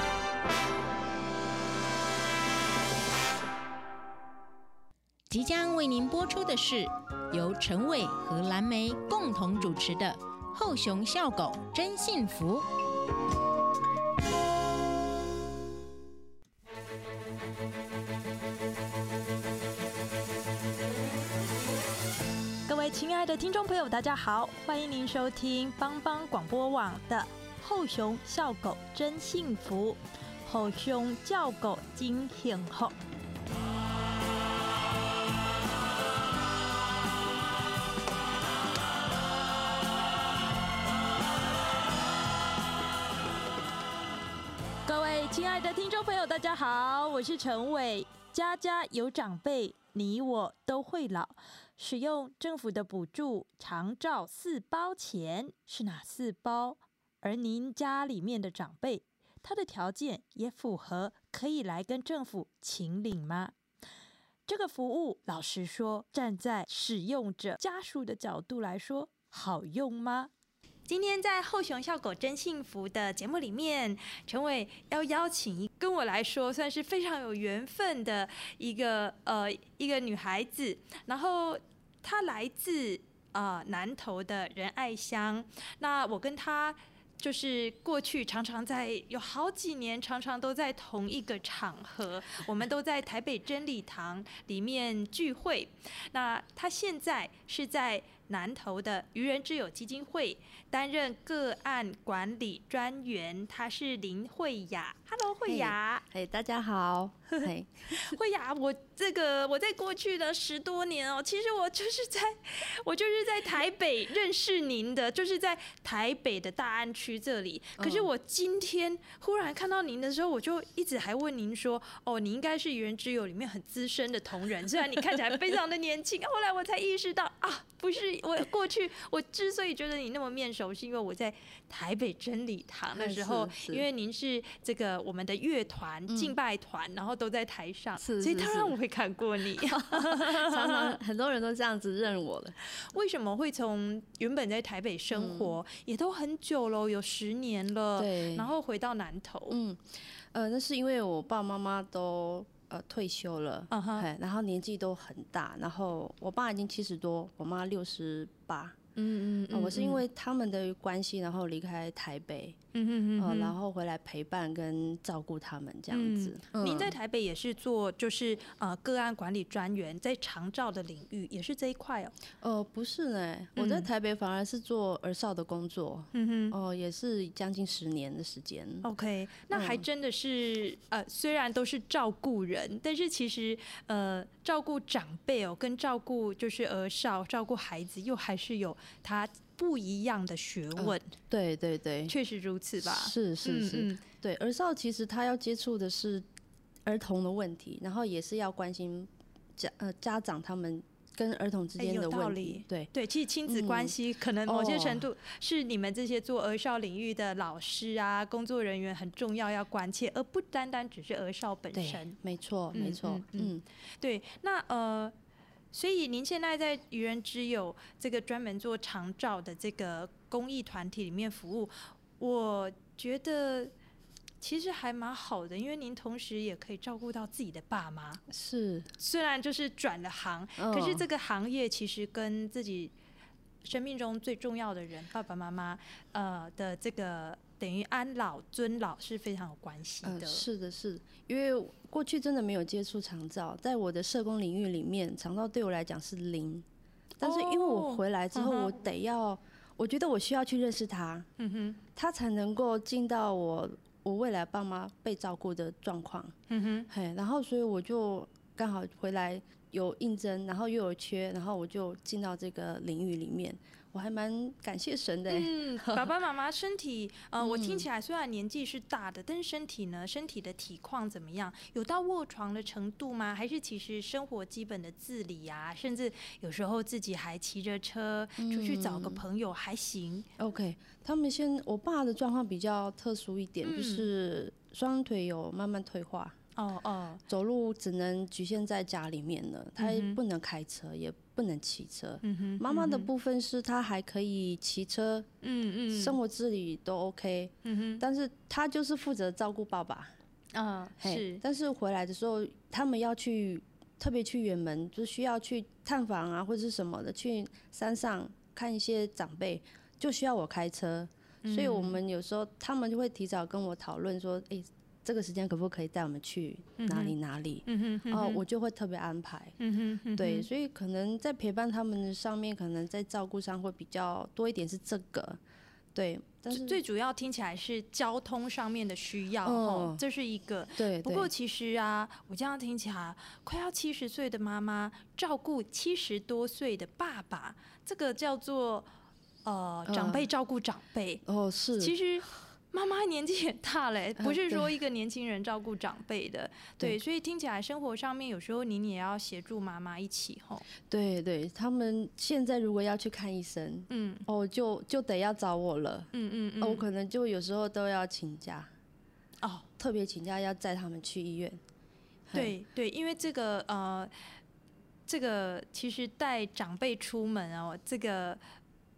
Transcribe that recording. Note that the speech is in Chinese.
即将为您播出的是由陈伟和蓝莓共同主持的《后熊笑狗真幸福》。的听众朋友，大家好，欢迎您收听帮帮广播网的《后熊笑狗真幸福》，后熊叫狗真幸福。各位亲爱的听众朋友，大家好，我是陈伟。家家有长辈，你我都会老。使用政府的补助长照四包钱是哪四包？而您家里面的长辈，他的条件也符合，可以来跟政府请领吗？这个服务，老实说，站在使用者家属的角度来说，好用吗？今天在后熊笑狗真幸福的节目里面，陈伟要邀请一跟我来说算是非常有缘分的一个呃一个女孩子，然后她来自啊、呃南投的仁爱乡，那我跟他。就是过去常常在有好几年，常常都在同一个场合，我们都在台北真理堂里面聚会。那他现在是在南投的愚人之友基金会担任个案管理专员，他是林慧雅。Hello，慧雅。哎，大家好。嘿，慧雅，我这个我在过去的十多年哦，其实我就是在我就是在台北认识您的，就是在台北的大安区这里。可是我今天忽然看到您的时候，我就一直还问您说，哦，你应该是愚人之友里面很资深的同仁，虽然你看起来非常的年轻。后来我才意识到啊，不是我过去我之所以觉得你那么面熟，是因为我在台北真理堂的时候，因为您是这个我们的乐团敬拜团，然后都在台上，所以当然我会看过你。常常很多人都这样子认我了。为什么会从原本在台北生活，也都很久了，有十年了，对然后回到南投，嗯，呃，那是因为我爸爸妈妈都呃退休了，嗯哼嘿然后年纪都很大，然后我爸已经七十多，我妈六十八。嗯嗯我是因为他们的关系，然后离开台北，嗯嗯呃，然后回来陪伴跟照顾他们这样子。嗯您在台北也是做就是呃个案管理专员，在长照的领域也是这一块哦。呃不是呢，我在台北反而是做儿少的工作，嗯哼。哦、也是将近十年的时间。OK，那还真的是、呃，虽然都是照顾人，但是其实呃，照顾长辈哦，跟照顾就是儿少、照顾孩子，又还是有它不一样的学问。对对对，确实如此吧？是是是，对儿少其实他要接触的是儿童的问题，然后也是要关心家呃家长他们跟儿童之间的问道理题。对对，其实亲子关系可能某些哦程度是你们这些做儿少领域的老师啊、工作人员很重要要关切，而不单单只是儿少本身。，没错嗯没错嗯对，那呃，所以您现在在愚人之友这个专门做长照的这个公益团体里面服务，我觉得其实还蛮好的，因为您同时也可以照顾到自己的爸妈。是虽然就是转了行，嗯可是这个行业其实跟自己生命中最重要的人爸爸妈妈呃的这个等于安老尊老是非常有关系嗯、的。是的是，因为过去真的没有接触长照，在我的社工领域里面，长照对我来讲是零，但是因为我回来之后，我得要，我觉得我需要去认识他，嗯哼，他才能够进到我我未来爸妈被照顾的状况。嗯哼，嘿，然后所以我就刚好回来有应征，然后又有缺，然后我就进到这个领域里面，我还蛮感谢神的、欸。嗯，爸爸妈妈身体，呃，我听起来虽然年纪是大的，但是身体呢，身体的体况怎么样？有到卧床的程度吗？还是其实生活基本的自理啊，甚至有时候自己还骑着车出去找个朋友还行。OK，他们现，我爸的状况比较特殊一点，嗯就是双腿有慢慢退化。哦哦，走路只能局限在家里面了，他不能开车，也不能骑车。嗯哼，妈妈的部分是他还可以骑车，嗯嗯生活自理都 OK，但是他就是负责照顾爸爸。啊是。但是回来的时候，他们要去特别去远门，就需要去探访啊，或者是什么的，去山上看一些长辈，就需要我开车。所以我们有时候他们就会提早跟我讨论说，诶，这个时间可不可以带我们去哪里哪里？嗯哼哦，我就会特别安排。嗯哼对，所以可能在陪伴他们的上面，可能在照顾上会比较多一点是这个。对，但是最主要听起来是交通上面的需要嗯哦，这是一个。对，不过其实啊，我这样听起来，快要七十岁的妈妈照顾七十多岁的爸爸，这个叫做呃长辈嗯照顾长辈。哦是，其实妈妈年纪也大嘞，嗯不是说一个年轻人照顾长辈的，对，对所以听起来生活上面有时候您也要协助妈妈一起吼，对对，他们现在如果要去看医生，嗯。哦，就就得要找我了。嗯嗯嗯，哦，我可能就有时候都要请假，哦，特别请假要载他们去医院。对对，因为这个呃，这个其实带长辈出门哦，这个